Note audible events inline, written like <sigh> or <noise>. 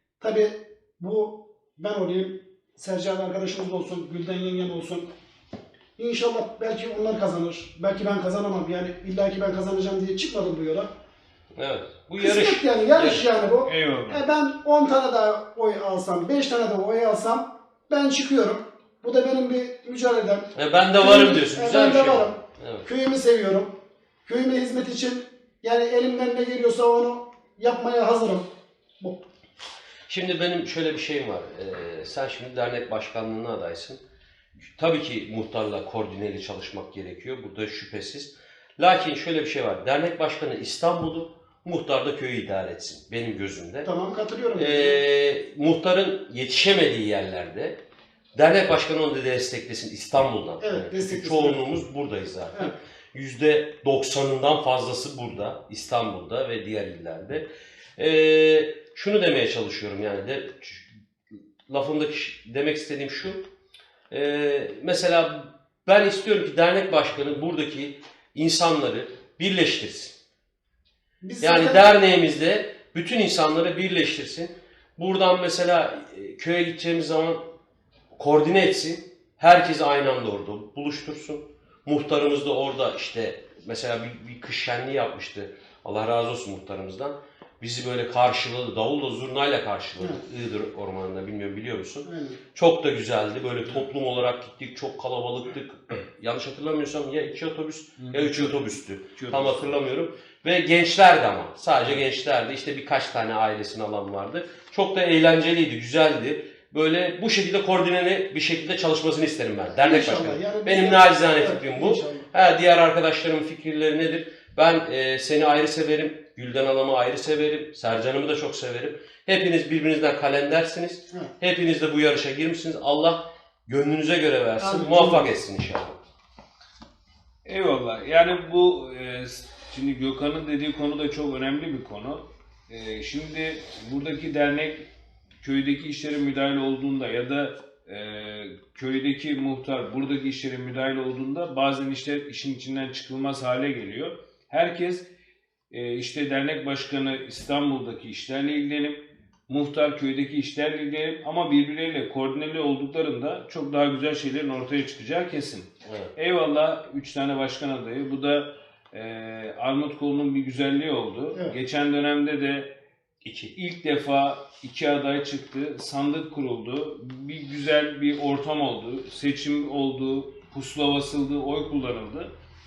tabi bu ben olayım Sercan arkadaşımız olsun, Gülden yengem olsun. İnşallah belki onlar kazanır. Belki ben kazanamam. Yani illaki ben kazanacağım diye çıkmadım bu yola. Evet. Bu yarış. Kısmet yani yarış yani bu. Eyvallah. E ben 10 tane daha oy alsam, 5 tane daha oy alsam ben çıkıyorum. Bu da benim bir mücadelem. E, ben de varım Köyümü- diyorsun. e, Güzel ben bir de şey. varım. Evet. Köyümü seviyorum. Köyüme hizmet için yani elimden ne geliyorsa onu yapmaya hazırım. Bu. Şimdi benim şöyle bir şeyim var. Ee, sen şimdi dernek başkanlığına adaysın. Tabii ki muhtarla koordineli çalışmak gerekiyor. Burada şüphesiz. Lakin şöyle bir şey var. Dernek başkanı İstanbul'u, muhtar da köyü idare etsin. Benim gözümde. Tamam katılıyorum. Ee, muhtarın yetişemediği yerlerde dernek başkanı onu da desteklesin İstanbul'dan. Evet, Çünkü desteklesin. Çoğunluğumuz buradayız zaten. Yüzde 90'ından fazlası burada, İstanbul'da ve diğer illerde. Ee, şunu demeye çalışıyorum yani de lafımdaki demek istediğim şu. Ee, mesela ben istiyorum ki dernek başkanı buradaki insanları birleştirsin. Biz Yani zaten- derneğimizde bütün insanları birleştirsin. Buradan mesela e, köye gideceğimiz zaman koordine etsin. Herkesi aynı anda orada buluştursun. Muhtarımız da orada işte mesela bir, bir kış şenliği yapmıştı. Allah razı olsun muhtarımızdan. Bizi böyle karşıladı. Davulla zurnayla karşıladı. Iğdır ormanında bilmiyorum biliyor musun? Aynen. Çok da güzeldi. Böyle toplum olarak gittik. Çok kalabalıktık. <clears throat> Yanlış hatırlamıyorsam ya iki otobüs ya üç otobüstü. Tam hatırlamıyorum. Ve gençlerdi ama. Sadece gençlerdi. İşte birkaç tane ailesini alan vardı. Çok da eğlenceliydi, güzeldi. Böyle bu şekilde koordineli bir şekilde çalışmasını isterim ben. Dernek İnşallah. başkanı. Yani Benim nacizane Evet, fikrim bu. inşallah. Ha, diğer arkadaşlarımın fikirleri nedir? Ben e, seni ayrı severim. Gülden Hanım'ı ayrı severim. Sercan'ımı da çok severim. Hepiniz birbirinizden kalendersiniz. Evet. Hepiniz de bu yarışa girmişsiniz. Allah gönlünüze göre versin. Amin. Muvaffak etsin inşallah. Eyvallah. Yani bu e, Şimdi Gökhan'ın dediği konu da çok önemli bir konu. Ee, şimdi buradaki dernek köydeki işlere müdahale olduğunda ya da e, köydeki muhtar buradaki işlere müdahale olduğunda bazen işler işin içinden çıkılmaz hale geliyor. Herkes e, işte dernek başkanı İstanbul'daki işlerle ilgilenip muhtar köydeki işlerle ilgilenip ama birbirleriyle koordineli olduklarında çok daha güzel şeylerin ortaya çıkacağı kesin. Evet. Eyvallah 3 tane başkan adayı. Bu da e, Armut kolunun bir güzelliği oldu. Evet. Geçen dönemde de iki, ilk defa iki aday çıktı. Sandık kuruldu. Bir güzel bir ortam oldu. Seçim oldu. Pusula basıldı. Oy kullanıldı.